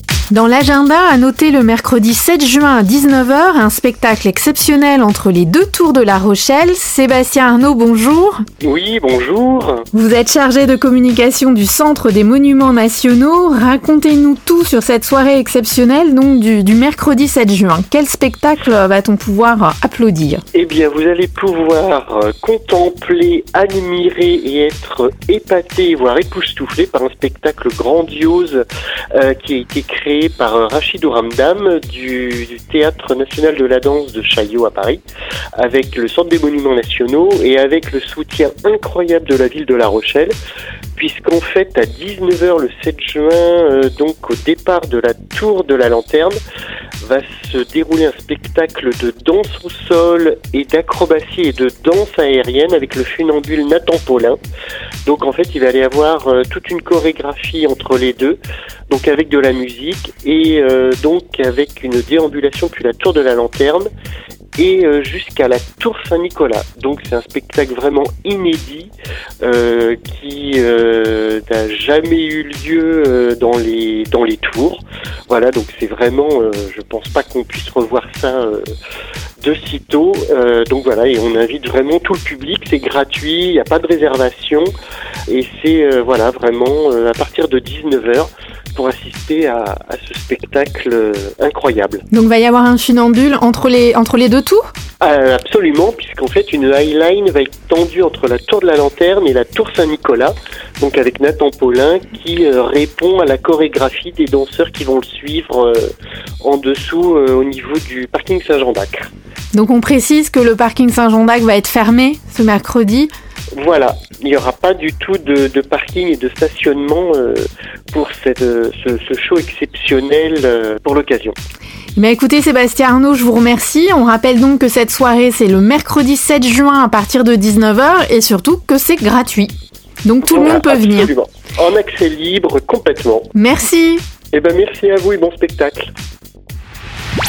Dans l'agenda, à noter le mercredi 7 juin à 19h, un spectacle exceptionnel entre les deux tours de La Rochelle. Sébastien Arnaud, bonjour. Oui, bonjour. Vous êtes chargé de communication du Centre des Monuments Nationaux. Racontez-nous tout sur cette soirée exceptionnelle donc du, du mercredi 7 juin. Quel spectacle va-t-on pouvoir applaudir? Eh bien, vous allez pouvoir euh, contempler, admirer et être épaté, voire époustouflé par un spectacle grandiose euh, qui a été créé par Rachid Ouramdam du, du Théâtre National de la Danse de Chaillot à Paris, avec le Centre des Monuments Nationaux et avec le soutien incroyable de la ville de La Rochelle, puisqu'en fait, à 19h le 7 juin, euh, donc au départ de la Tour de la Lanterne, va se dérouler un spectacle de danse au sol et d'acrobatie et de danse aérienne avec le funambule Nathan Paulin. Donc en fait, il va y avoir euh, toute une chorégraphie entre les deux, donc avec de la musique et euh, donc avec une déambulation puis la tour de la lanterne et euh, jusqu'à la tour Saint-Nicolas. Donc c'est un spectacle vraiment inédit euh, qui euh, n'a jamais eu lieu euh, dans les dans les tours. Voilà, donc c'est vraiment, euh, je pense pas qu'on puisse revoir ça euh, de sitôt. Donc voilà, et on invite vraiment tout le public. C'est gratuit, il n'y a pas de réservation et c'est euh, voilà vraiment euh, à partir de 19h pour assister à, à ce spectacle euh, incroyable. Donc va y avoir un funambule entre les, entre les deux tours? Euh, absolument, puisqu'en fait une highline va être tendue entre la tour de la lanterne et la tour Saint-Nicolas, donc avec Nathan Paulin qui euh, répond à la chorégraphie des danseurs qui vont le suivre euh, en dessous euh, au niveau du parking Saint-Jean d'Acre. Donc on précise que le parking Saint-Jean d'Acre va être fermé ce mercredi? Voilà, il n'y aura pas du tout de, de parking et de stationnement euh, pour cette, euh, ce, ce show exceptionnel euh, pour l'occasion. Mais écoutez Sébastien Arnaud, je vous remercie. On rappelle donc que cette soirée c'est le mercredi 7 juin à partir de 19h et surtout que c'est gratuit. Donc tout le monde peut venir. absolument. En accès libre, complètement. Merci. Eh ben merci à vous et bon spectacle.